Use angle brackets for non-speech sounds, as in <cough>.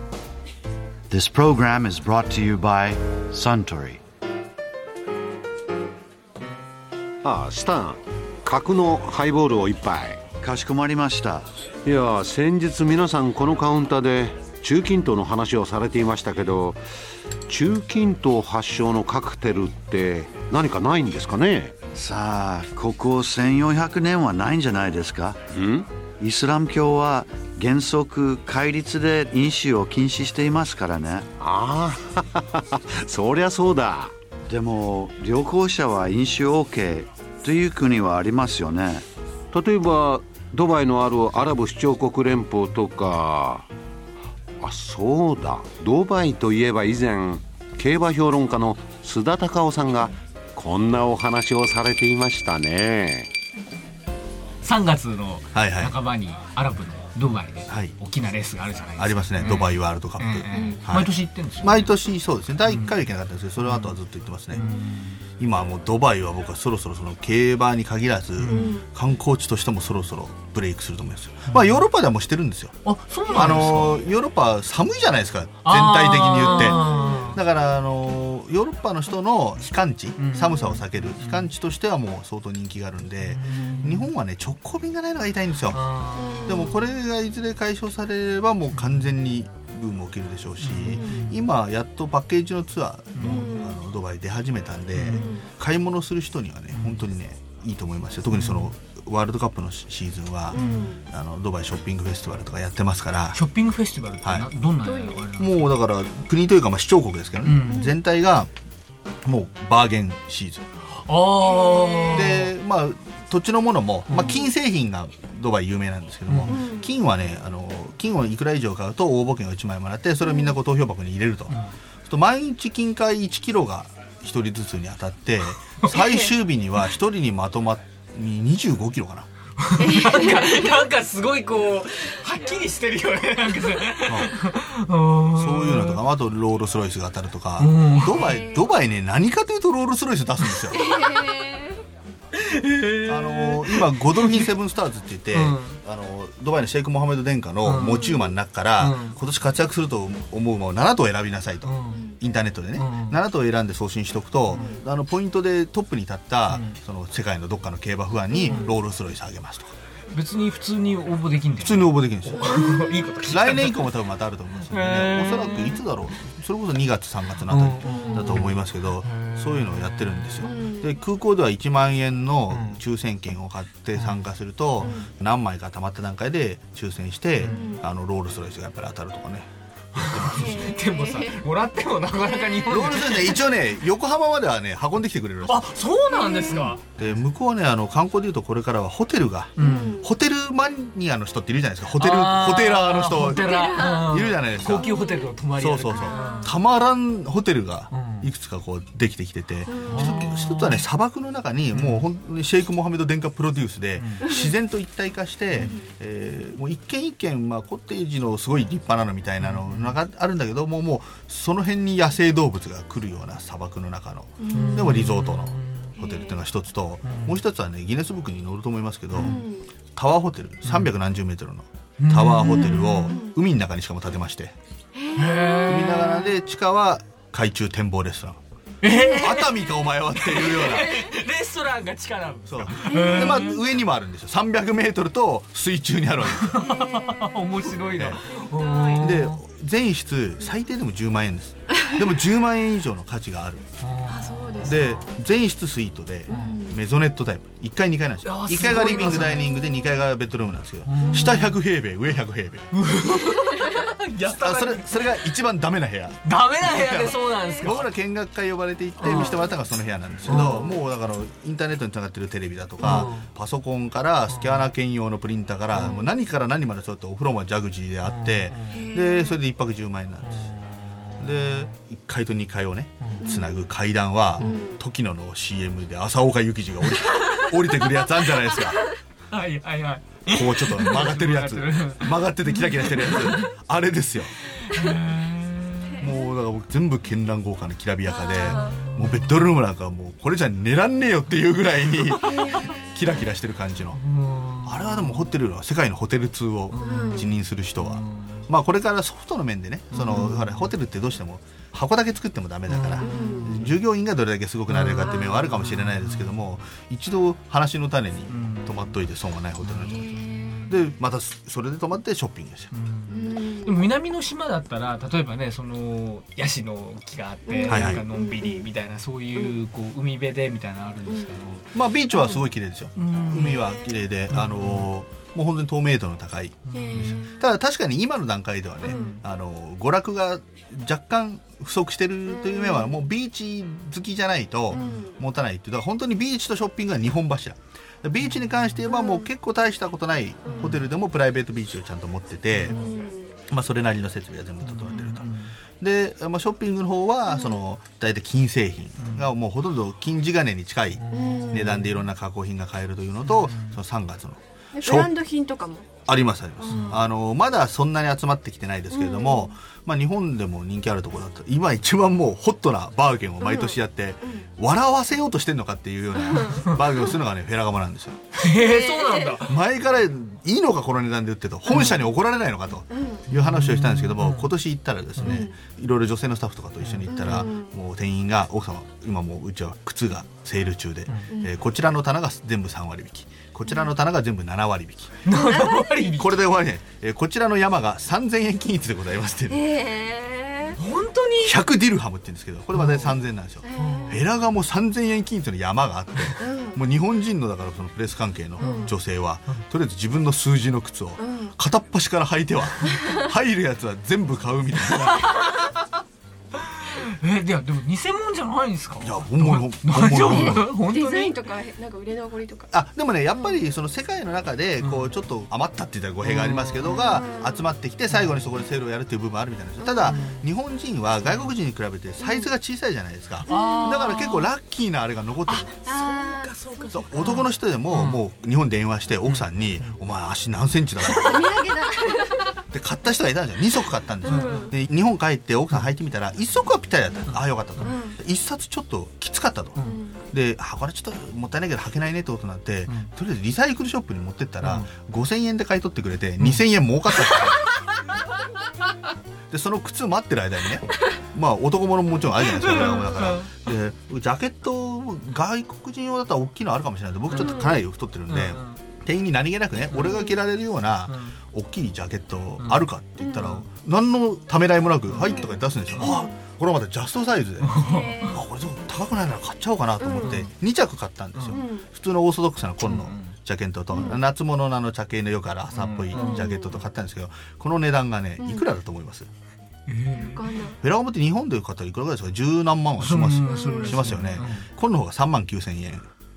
This program is brought to you by Suntory. ああスタン角のハイボールを一杯かしこまりました。いや先日皆さんこのカウンターで中近東の話をされていましたけど中近東発祥のカクテルって何かないんですかね？さあ、ここ1400年はないんじゃないですか？ん？イスラム教は原則戒律で飲酒を禁止していますからね。ああ <laughs> そりゃそうだ。でも旅行者は飲酒 OK という国はありますよね。例えばドバイのあるアラブ首長国連邦とか。あそうだ。ドバイといえば以前競馬評論家の須田隆夫さんがこんなお話をされていましたね3月の半ばにアラブのドバイではい。大きなレースがあるじゃないですか、ありますね、ドバイワールドカップ、毎年行ってるんですよ、毎年そうですね。第1回は行けなかったんですけどそれ後はずっと行ってますね、今はもうドバイは僕はそろそろその競馬に限らず、観光地としてもそろそろブレイクすると思いますよ、まあヨーロッパではもうしてるんですよ。あそうあなんですか。のヨーロッパ寒いじゃないですか。全体的に言って。あだからあのヨーロッパの人の避寒地、ん。寒さを避ける。避寒地としてはもう相当人気があるんで、日本はね直行便がないのが痛いんですよ。あでもこれがいずれ解消されればもう完全にブーム起きるでしょうし、今やっとパッケージのツアーの,、あのドバイ出始めたんで、買い物する人にはね本当にねいいと思いますよ。特にそのワールドカップのシーズンは、あのドバイショッピングフェスティバルとかやってますから。ショッピングフェスティバルってな、はい。どんなもうだから国というかまあ市長国ですけどね、うん。全体がもうバーゲンシー。ズンあでまあ土地のものも、まあ、金製品がドバイ有名なんですけども、金はねあの金をいくら以上買うと応募券を1枚もらってそれをみんなこう投票箱に入れると,、と毎日金塊1キロが1人ずつに当たって <laughs> 最終日には1人にまとまに25キロかな。なんかなんかすごいこうはっきりしてるよね。なんかそれ <laughs> そういうのとかあとロールスロイスが当たるとか。うん。ドバイドバイね何かというとロールスロイス出すんですよ。あの今ゴドルフィンセブンスターズって言って、うん。あのドバイのシェイク・モハメド殿下の持ち馬の中から、うん。今年活躍すると思う馬を7頭選びなさいと、うんインターネットでね、うん。7頭選んで送信しておくと、あのポイントでトップに立った、その世界のどっかの競馬ファンにロールスロイスあげますとか。別に普通に応募できん普通に応募できるんですよ。<laughs> いいこと聞いた。来年以降も多分またあると思うんですよへねー。おそらくいつだろう。それこそ2月3月のあたりだと思いますけどそういうのをやってるんですよ。で空港では1万円の抽選券を買って参加すると何枚か貯まった段階で抽選してあのロールスロイスがやっぱり当たるとかね <laughs> でもさもらってもなかなか日本ロールスね一応ね横浜まではね運んできてくれるらしい。あそうなんですか。で向こうはねあの観光でいうとこれからはホテルが、ホテルマニアの人っているじゃないですか。ホテルホテラーの人。いるじゃないですか。高級ホテルの泊まりそうそうそう。たまらんホテルがうんいくつかこうできてきてて、一つはね砂漠の中にもう本当にシェイク・モハメド殿下プロデュースで自然と一体化して、えーもう一軒一軒、まあ、コテージのすごい立派なのみたいなのがあるんだけどももうその辺に野生動物が来るような砂漠の中の、でもリゾートのホテルっていうのが一つと、もう一つはねギネスブックに載ると思いますけど、タワーホテル3何十メートルのタワーホテルを海の中にしかも建てまして。海ながらで地下は海中展望レストラン。熱海かお前はっていうような。レストランが地下なのそう。で、まあ、上にもあるんですよ。300メートルと水中にあるわ <laughs> 面白いな。けで全室最低でも10万円です。でも10万円以上の価値がある。あそうですで全室スイートでメゾネットタイプ。1階2階なんですよ。あー1階がリビングダイニングで2階がベッドルームなんですけど下100平米上100平米。や <laughs> あそれそれが一番ダメな部屋。ダメな部屋でそうなんですか。僕ら見学会呼ばれて行って見せてもらったのがその部屋なんですけどもうだからインターネットにつながってるテレビだとかパソコンからスキャナー兼用のプリンターからもう何から何までそうやってお風呂もジャグジーであってでそれで1泊10万円なんです。で1階と2階をねつなぐ階段は時野の CM で浅岡幸二が降り降りてくるやつあるんじゃないですか。<laughs> はいはいはいこうちょっと曲がってるやつ。曲がっててキラキラしてるやつ。あれですよ。もうだから僕全部絢爛豪華なきらびやかでもうベッドルームなんかもうこれじゃ寝らんねえよっていうぐらいにキラキラしてる感じの。あれはでもホテルの世界のホテル通を辞任する人は、まあこれからソフトの面でねその、ホテルってどうしても箱だけ作ってもダメだから、従業員がどれだけすごくなれるかっていう面はあるかもしれないですけども一度話の種に泊まっといて損はないホテルだと思いますでまたそれで泊まってショッピングですよでも南の島だったら例えばねそのヤシの木があって、なんかのんびりみたいなそういうこう海辺でみたいなのあるんですけど、まあビーチはすごい綺麗ですよ、ん。海は綺麗で、あのーもう本当に透明度の高い。ただ確かに今の段階ではね、あの娯楽が若干不足してるという面はもうビーチ好きじゃないと持たないっていうだから本当にビーチとショッピングが2本柱ビーチに関して言えばもう結構大したことないホテルでもプライベートビーチをちゃんと持ってて、まあ、それなりの設備が全部整ってると。で、まあ、ショッピングの方はその大体金製品がもうほとんど金地金に近い値段でいろんな加工品が買えるというのと、その3月のブランド品とかも？ありますあります、あのまだそんなに集まってきてないですけれども、まあ、日本でも人気あるところだと今一番もうホットなバーゲンを毎年やって、笑わせようとしてるのかっていうようなバーゲンをするのがねフェラガマなんですよ。へえそうなんだ。前からいいのかこの値段で売ってと本社に怒られないのかという話をしたんですけども、今年行ったらですね、いろいろ女性のスタッフとかと一緒に行ったら、もう店員が奥様今もううちは靴がセール中で、えーこちらの棚が全部3割引き。こちらの棚が全部7割引き、7割引きこれで終わりね、えーこちらの山が3000円均一でございますって。え本当に？100ディルハムって言うんですけどこれは大体3000円なんですよ、エラがもう3000円均一の山があって、もう日本人のだからそのプレス関係の女性は、とりあえず自分の数字の靴を片っ端から履いては、<laughs> 入るやつは全部買うみたいなえいやでも偽物じゃないんですか？いや本物大丈本物。夫？<laughs> 本当に？デザインとかなんか売れ残りとか。あでもねやっぱりその世界の中でこうちょっと余ったって言ったら語弊がありますけどが集まってきて最後にそこでセールをやるっていう部分あるみたいな。ん。ですよただ日本人は外国人に比べてサイズが小さいじゃないですか。だから結構ラッキーなあれが残ってる。あそう男の人でももう日本電話して奥さんに「お前足何センチだ?」ーお土産だで買った人がいたんですよ。2足買ったんですよ、で日本帰って奥さん履いてみたら1足はぴったりだった。ああよかったと、1冊ちょっときつかったと、であこれちょっともったいないけど履けないねってことになって、とりあえずリサイクルショップに持ってったら、5000円で買い取ってくれて2000円儲かった。って、でその靴待ってる間にねまあ男物ももちろんあるじゃないですか親子だから。でジャケット外国人用だったら大きいのあるかもしれないけど僕ちょっとかなり太ってるんで、店員に何気なくね、俺が着られるような大きいジャケットあるかって言ったら、何のためらいもなく「はい」とか出すんですよ、あこれまたジャストサイズで。あこれ高くないなら買っちゃおうかなと思って2着買ったんですよ、普通のオーソドックスな紺のジャケットと、夏物のあの茶系のよくある朝っぽいジャケットと買ったんですけどこの値段がねいくらだと思います、フェラガモって日本で買ったらいくらぐらいですか？十何万はします,、うん。しますよね。紺の方が3万9千円